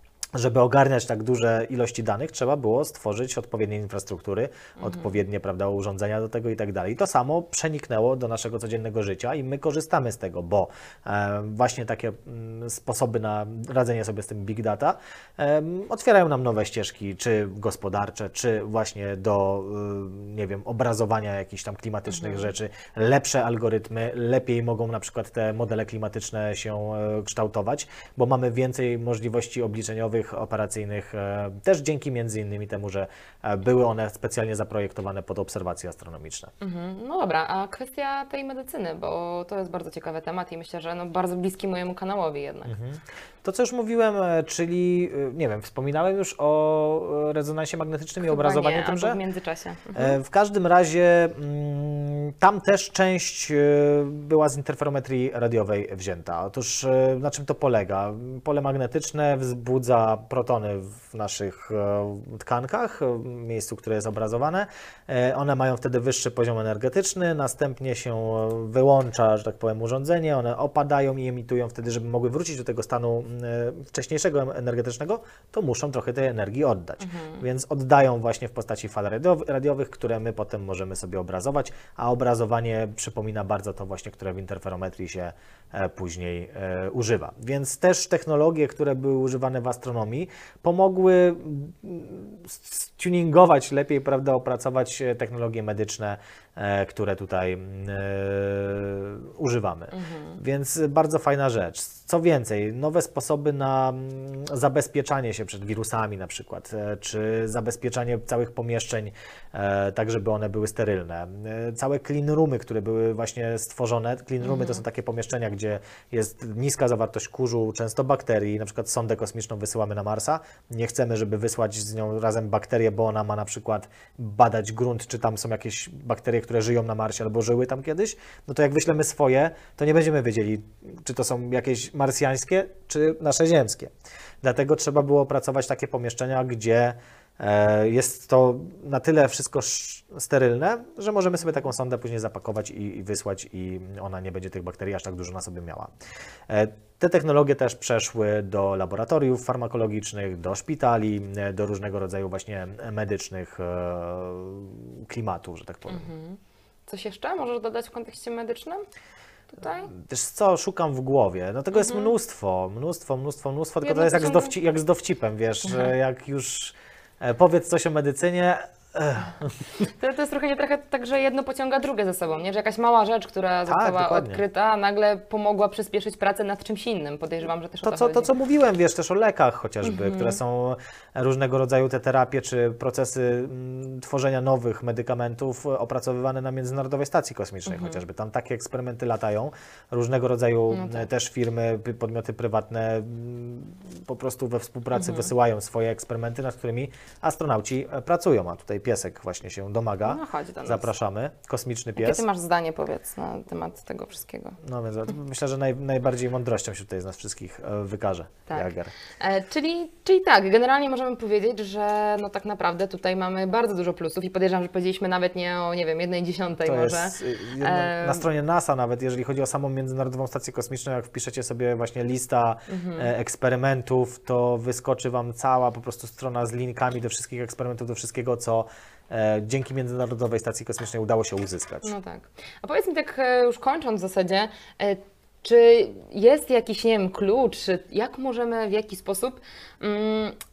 Żeby ogarniać tak duże ilości danych, trzeba było stworzyć odpowiednie infrastruktury, odpowiednie prawda, urządzenia do tego i tak dalej. To samo przeniknęło do naszego codziennego życia i my korzystamy z tego, bo e, właśnie takie mm, sposoby na radzenie sobie z tym big data em, otwierają nam nowe ścieżki, czy gospodarcze, czy właśnie do, y, nie wiem, obrazowania jakichś tam klimatycznych rzeczy, lepsze algorytmy, lepiej mogą na przykład te modele klimatyczne się e, kształtować, bo mamy więcej możliwości obliczeniowych, operacyjnych, e, też dzięki między innymi temu, że e, były one specjalnie zaprojektowane pod obserwacje astronomiczne. Mhm. No dobra, a kwestia tej medycyny, bo to jest bardzo ciekawy temat i myślę, że no bardzo bliski mojemu kanałowi jednak. To, co już mówiłem, e, czyli, e, nie wiem, wspominałem już o e, rezonansie magnetycznym i obrazowaniu nie, tymże? w międzyczasie. Mhm. W każdym razie mm, tam też część była z interferometrii radiowej wzięta. Otóż na czym to polega? Pole magnetyczne wzbudza protony w naszych tkankach, miejscu, które jest obrazowane. One mają wtedy wyższy poziom energetyczny, następnie się wyłącza, że tak powiem, urządzenie, one opadają i emitują wtedy, żeby mogły wrócić do tego stanu e, wcześniejszego energetycznego, to muszą trochę tej energii oddać. Więc oddają właśnie w postaci fal radiow- radiowych, które my potem możemy sobie obrazować, a obrazowanie przypomina bardzo to właśnie, które w interferometrii się e, później e, używa. Więc też technologie, które były używane w astronomii, pomogły mm, tuningować lepiej, prawda, opracować e, technologie medyczne, e, które tutaj mm, e, używamy. Więc bardzo fajna rzecz. Co więcej, nowe sposoby na mm, zabezpieczanie się przed wirusami na przykład, e, czy zabezpieczanie całych pomieszczeń, e, tak żeby one były sterylne. E, Całe clean roomy, które były właśnie stworzone. Clean roomy to są takie pomieszczenia, gdzie jest niska zawartość kurzu, często bakterii, na przykład sondę kosmiczną wysyłamy na Marsa. Nie chcemy, żeby wysłać z nią razem bakterię, bo ona ma na przykład badać grunt, czy tam są jakieś bakterie, które żyją na Marsie albo żyły tam kiedyś. No to jak wyślemy swoje, to nie będziemy wiedzieli, czy to są jakieś marsjańskie, czy nasze ziemskie. Dlatego trzeba było opracować takie pomieszczenia, gdzie e, jest to na tyle wszystko sz- sterylne, że możemy sobie taką sondę później zapakować i, wysłać i ona nie będzie tych bakterii aż tak dużo na sobie miała. E, Te technologie też przeszły do laboratoriów farmakologicznych, do szpitali, e, do różnego rodzaju właśnie medycznych klimatów, że tak powiem. Coś jeszcze możesz dodać w kontekście medycznym? Tutaj? Wiesz co, szukam w głowie. No tego jest mnóstwo, mnóstwo, mnóstwo, mnóstwo, tylko to jest jak z, dowci- jak z dowcipem, wiesz, że jak już e, powiedz coś o medycynie, To, to jest trochę nie trochę tak, że jedno pociąga drugie ze sobą, nie? Że jakaś mała rzecz, która została Tak, dokładnie. odkryta, nagle pomogła przyspieszyć pracę nad czymś innym. Podejrzewam, że też o to to co, to co mówiłem, wiesz, też o lekach chociażby, Mhm. które są różnego rodzaju te terapie, czy procesy mm, tworzenia nowych medykamentów opracowywane na Międzynarodowej Stacji Kosmicznej Mhm. chociażby. Tam takie eksperymenty latają, różnego rodzaju No tak. e, też firmy, podmioty prywatne mm, po prostu we współpracy Mhm. wysyłają swoje eksperymenty, nad którymi astronauci e, pracują, a tutaj piesek właśnie się domaga. No chodź do nas. Zapraszamy, kosmiczny Jakie pies. ty masz zdanie, powiedz, na temat tego wszystkiego? No więc myślę, że naj, najbardziej mądrością się tutaj z nas wszystkich e, wykaże Tak. Jager. E, czyli, czyli tak, generalnie możemy powiedzieć, że no tak naprawdę tutaj mamy bardzo dużo plusów i podejrzewam, że powiedzieliśmy nawet nie o, nie wiem, jednej dziesiątej To może. jest jedno, Em. na stronie NASA nawet, jeżeli chodzi o samą Międzynarodową Stację Kosmiczną, jak wpiszecie sobie właśnie lista Mhm. e, eksperymentów, to wyskoczy Wam cała po prostu strona z linkami do wszystkich eksperymentów, do wszystkiego, co e, dzięki Międzynarodowej Stacji Kosmicznej udało się uzyskać. No tak. A powiedz mi tak e, już kończąc w zasadzie, e, czy jest jakiś, nie wiem, klucz, jak możemy w jaki sposób mm,